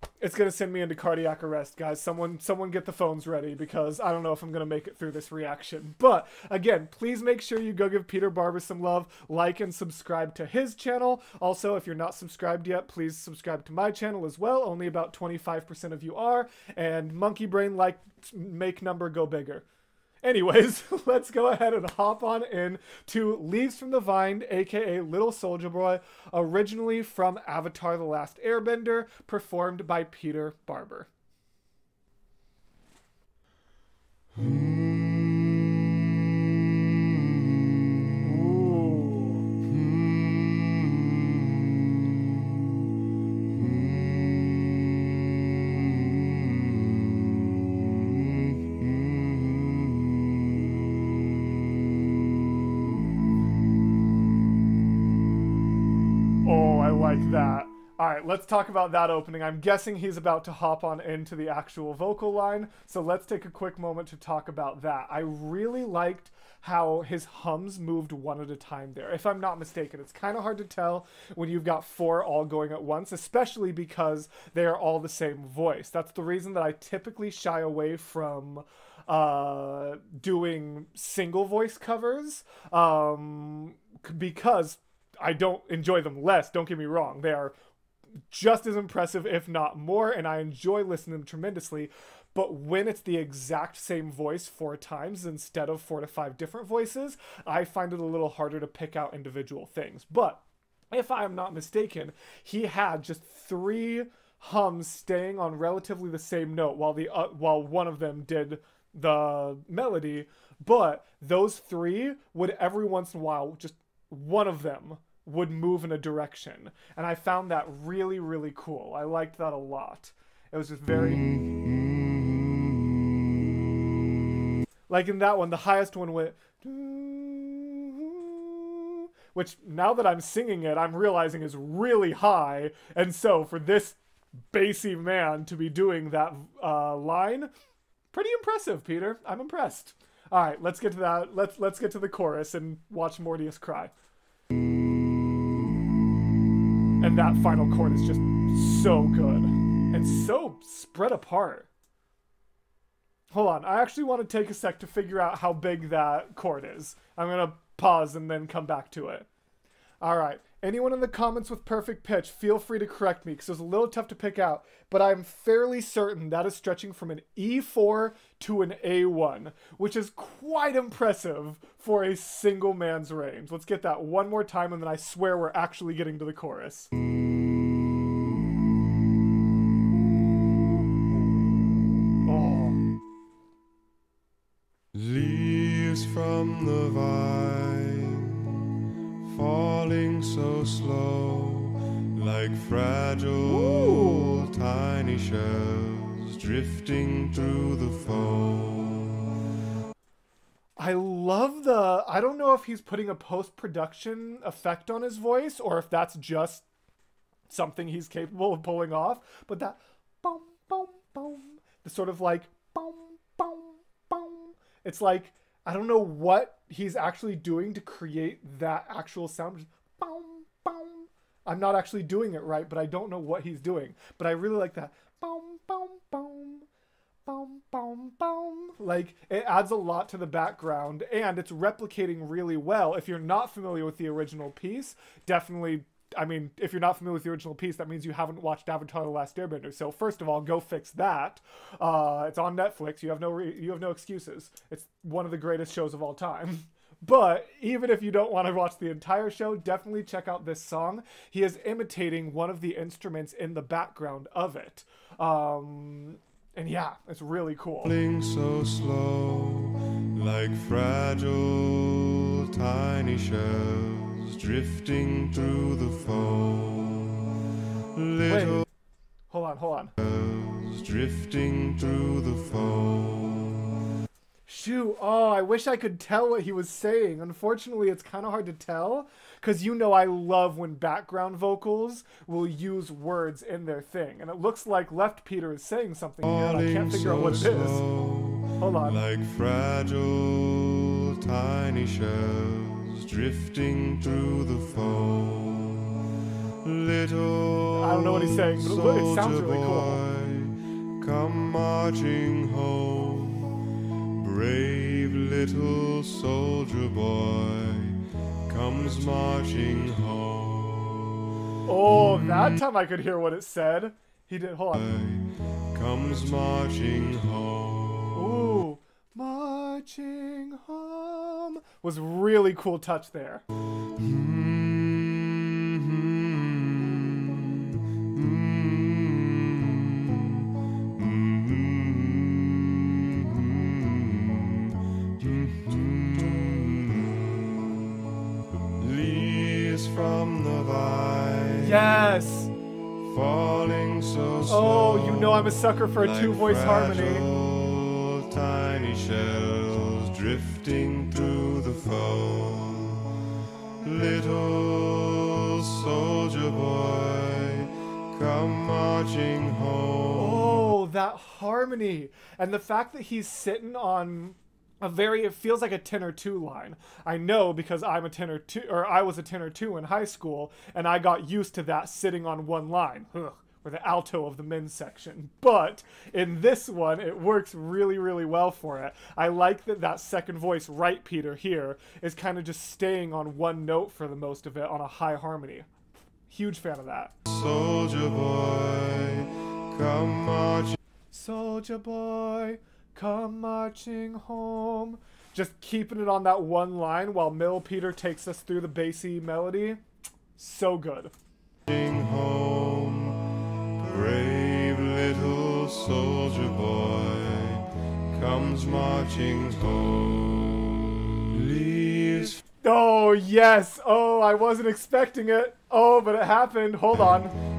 it's gonna send me into cardiac arrest, guys. Someone, someone, get the phones ready because I don't know if I'm gonna make it through this reaction. But again, please make sure you go give Peter Barber some love, like and subscribe to his channel. Also, if you're not subscribed yet, please subscribe to my channel as well. Only about 25% of you are, and Monkey Brain like make number go bigger. Anyways, let's go ahead and hop on in to Leaves from the Vine, aka Little Soldier Boy, originally from Avatar The Last Airbender, performed by Peter Barber. Oh, let's talk about that opening. I'm guessing he's about to hop on into the actual vocal line, so let's take a quick moment to talk about that. I really liked how his hums moved one at a time there. If I'm not mistaken, it's kind of hard to tell when you've got four all going at once, especially because they are all the same voice. That's the reason that I typically shy away from uh, doing single voice covers um, because I don't enjoy them less. Don't get me wrong; they are just as impressive, if not more, and I enjoy listening to them tremendously. But when it's the exact same voice four times instead of four to five different voices, I find it a little harder to pick out individual things. But if I am not mistaken, he had just three hums staying on relatively the same note while the uh, while one of them did the melody, but those three would every once in a while just one of them would move in a direction. And I found that really, really cool. I liked that a lot. It was just very. Like in that one, the highest one went. Which now that I'm singing it, I'm realizing is really high. And so for this bassy man to be doing that uh, line, pretty impressive, Peter. I'm impressed. All right, let's get to that. Let's let's get to the chorus and watch Mortius cry. And that final chord is just so good and so spread apart. Hold on, I actually want to take a sec to figure out how big that chord is. I'm going to pause and then come back to it. All right, anyone in the comments with perfect pitch, feel free to correct me because it's a little tough to pick out, but I'm fairly certain that is stretching from an E4 to an A1, which is quite impressive for a single man's range. Let's get that one more time and then I swear we're actually getting to the chorus. Oh. Leaves from the vine falling so slow, like fragile tiny shells drifting through the foam. I love the. I don't know if he's putting a post production effect on his voice or if that's just something he's capable of pulling off, but that boom, boom, boom, the sort of like boom, boom, boom. It's like I don't know what he's actually doing to create that actual sound. I'm not actually doing it right, but I don't know what he's doing. But I really like that boom, boom, boom. Boom, boom, boom. Like it adds a lot to the background and it's replicating really well. If you're not familiar with the original piece, definitely I mean, if you're not familiar with the original piece, that means you haven't watched Avatar: The Last Airbender. So first of all, go fix that. Uh, it's on Netflix. You have no you have no excuses. It's one of the greatest shows of all time. But even if you don't want to watch the entire show, definitely check out this song. He is imitating one of the instruments in the background of it. Um, and yeah, it's really cool. So slow, like fragile tiny shells drifting through the foam. Little Wait. Hold on, hold on. drifting through the foam. Shoot. Oh, I wish I could tell what he was saying. Unfortunately, it's kind of hard to tell because you know I love when background vocals will use words in their thing. And it looks like Left Peter is saying something here, and I can't figure out what it so is. Hold on. like fragile tiny shells drifting through the foam. Little I don't know what he's saying, but it sounds really cool. boy, Come marching home, little soldier boy comes marching home. Oh, that time I could hear what it said. He did. Hold on. Comes marching home. Ooh, marching home was really cool touch there. Hmm. Yes. falling so slow. Oh, you know I'm a sucker for a like two-voice harmony. Tiny shells drifting through the foam. Little soldier boy, come marching home. Oh, that harmony. And the fact that he's sitting on a very it feels like a tenor 2 line. I know because I'm a tenor 2 or I was a tenor 2 in high school and I got used to that sitting on one line. Ugh, or the alto of the men's section. But in this one it works really really well for it. I like that that second voice right Peter here is kind of just staying on one note for the most of it on a high harmony. Huge fan of that. Soldier boy, come marching. Soldier boy, come marching home. Just keeping it on that one line while Mill Peter takes us through the bassy melody. So good. home. Brave little soldier boy comes marching home. Leaves Oh, yes. Oh, I wasn't expecting it. Oh, but it happened. Hold on.